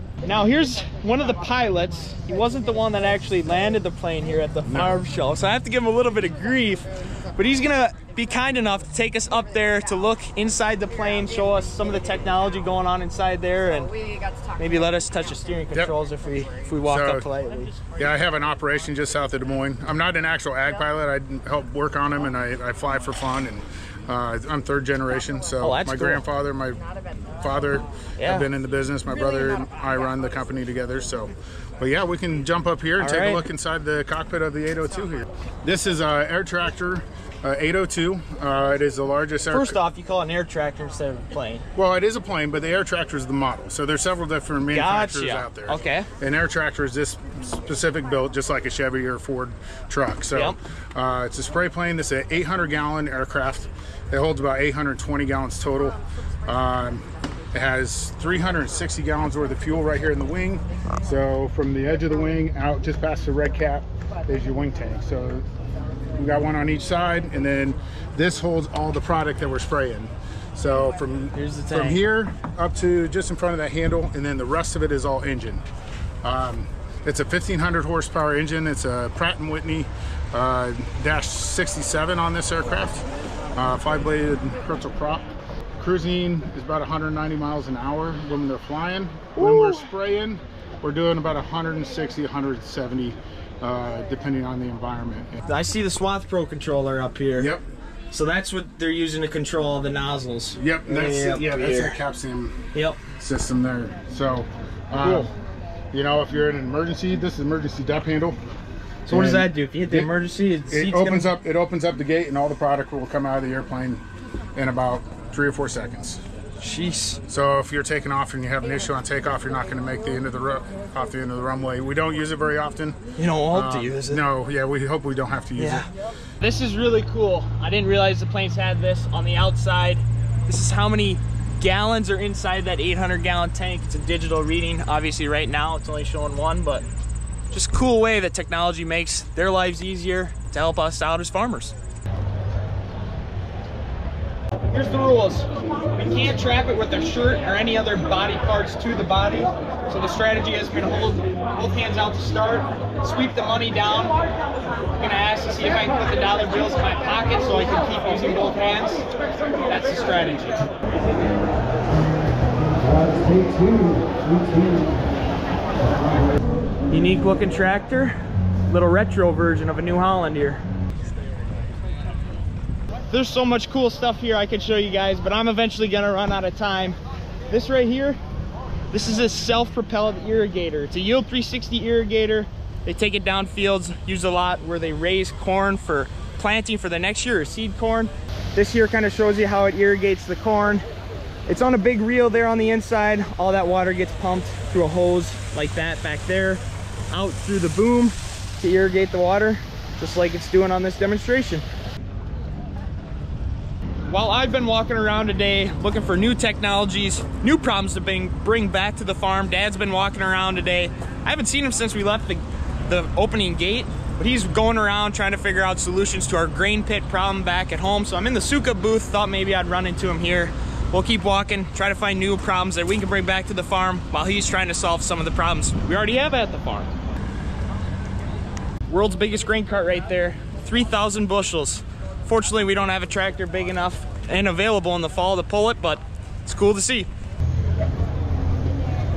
Now here's one of the pilots. He wasn't the one that actually landed the plane here at the farm show, so I have to give him a little bit of grief. But he's gonna be kind enough to take us up there to look inside the plane, show us some of the technology going on inside there, and we got to talk. maybe let us touch the steering controls if we if we walk So- up politely. Yeah, I have an operation just south of Des Moines. I'm not an actual ag pilot. I help work on them, and I, I fly for fun. And uh, I'm third generation. So Oh, my cool. grandfather, my father Yeah. have been in the business. My brother and I run the company together. So, but yeah, we can jump up here and All take right. a look inside the cockpit of the 802 here. This is a air tractor. Uh, 802. Uh, it is the largest air. First off, you call it an air tractor instead of a plane. Well, it is a plane, but the air tractor is the model. So there's several different manufacturers Gotcha. out there. Okay. An air tractor is this specific built, just like a Chevy or Ford truck. So Yep. uh, it's a spray plane. This is an 800 gallon aircraft. It holds about 820 gallons total. Um, it has 360 gallons worth of fuel right here in the wing. So from the edge of the wing out just past the red cap is your wing tank. So we got one on each side, and then this holds all the product that we're spraying. So from Here's the from here up to just in front of that handle, and then the rest of it is all engine. Um, it's a 1500 horsepower engine. It's a Pratt and Whitney uh, Dash 67 on this aircraft. Uh, five-bladed Hartzell prop. Cruising is about 190 miles an hour when they're flying. When we're spraying, we're doing about 160, 170, uh, depending on the environment. I see the Swath Pro controller up here. Yep. So that's what they're using to control the nozzles. Yep. That's, up yeah, that's here. that Capstan Yep. system there. So, um, Cool. you know, if you're in an emergency, this is emergency depth handle. So what does that do? If you hit the it- emergency, it, It opens up. It opens up the gate, and all the product will come out of the airplane in about three or four seconds. Jeez. So if you're taking off and you have an issue on takeoff, you're not going to make the end of the ru- off the end of the runway. We don't use it very often. You don't hope to Um, use it. No, yeah, we hope we don't have to use Yeah. it. This is really cool. I didn't realize the planes had this on the outside. This is how many gallons are inside that 800 gallon tank. It's a digital reading. Obviously right now it's only showing one, but just a cool way that technology makes their lives easier to help us out as farmers. Here's the rules. We can't trap it with a shirt or any other body parts to the body. So the strategy is we're gonna hold both hands out to start, sweep the money down. I'm gonna ask to see if I can put the dollar bills in my pocket so I can keep using both hands. That's the strategy. Unique looking tractor, little retro version of a New Holland here. There's so much cool stuff here I could show you guys, but I'm eventually gonna run out of time. This right here, this is a self-propelled irrigator. It's a Yield 360 irrigator. They take it down fields, use a lot where they raise corn for planting for the next year or seed corn. This here kind of shows you how it irrigates the corn. It's on a big reel there on the inside. All that water gets pumped through a hose like that back there, out through the boom to irrigate the water, just like it's doing on this demonstration. While I've been walking around today looking for new technologies, new problems to bring, bring back to the farm, Dad's been walking around today. I haven't seen him since we left the, the opening gate, but he's going around trying to figure out solutions to our grain pit problem back at home. So I'm in the Sukup booth, thought maybe I'd run into him here. We'll keep walking, try to find new problems that we can bring back to the farm while he's trying to solve some of the problems we already have at the farm. World's biggest grain cart right there, 3,000 bushels. Fortunately, we don't have a tractor big enough and available in the fall to pull it, but it's cool to see.